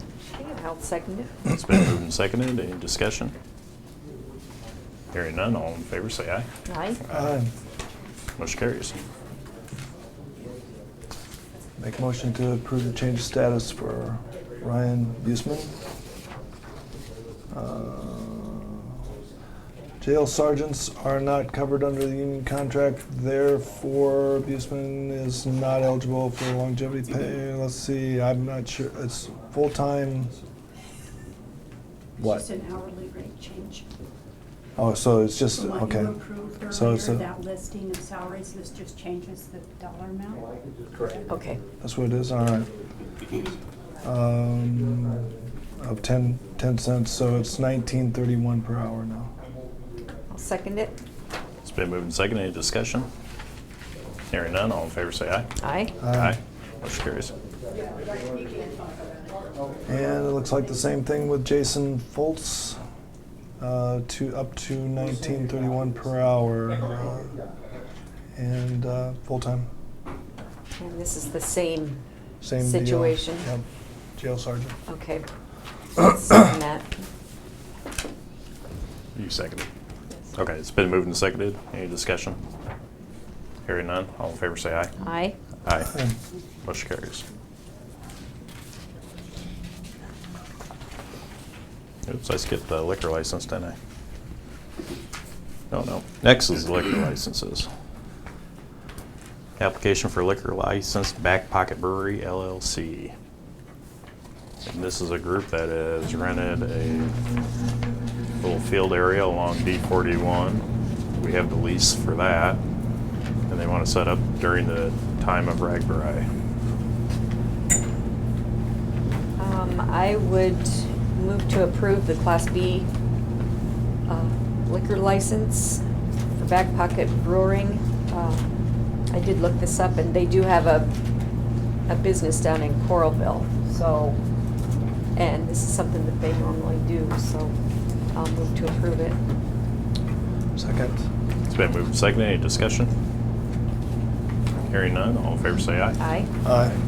Okay, I'll second it. It's been moved and seconded. Any discussion? Hearing none, all in favor say aye. Aye. Uh, Motion carries. Make motion to approve the change of status for Ryan Buseman. Uh, Jail sergeants are not covered under the union contract, therefore Buseman is not eligible for longevity pay. Let's see, I'm not sure, it's full-time, It's what? just an hourly rate change. Oh, so it's just, From what you okay. approved So it's earlier, a- That listing of salaries, this just changes the dollar amount. Okay. That's what it is, all right. Um, Of 10, 10 cents, so it's 19.31 per hour now. I'll second it. It's been moved and seconded. Any discussion? Hearing none, all in favor say aye. Aye. Aye. Motion carries. And it looks like the same thing with Jason Foltz, uh, to up to 19.31 per hour, uh, and uh, full-time, And this is the same. same deal. Situation. Yep, jail sergeant. Okay. I'll Second that. You seconded. Okay, it's been moved and seconded. Any discussion? Hearing none, all in favor say aye. Aye. Aye. And Motion carries. Oops, I skipped the liquor license, didn't I? No, no. Next is liquor licenses. Application for liquor license, Back Pocket Brewery LLC. And this is a group that has rented a little field area along D41. We have the lease for that, and they want to set up during the time of Ragbri. Um, I would move to approve the Class B uh, liquor license for Back Pocket Brewing. Uh, I did look this up, and they do have a, a business down in Coralville, so, and this is something that they normally do, so I'll move to approve it. Second. It's been moved and seconded. Any discussion? Hearing none, all in favor say aye. Aye. Aye.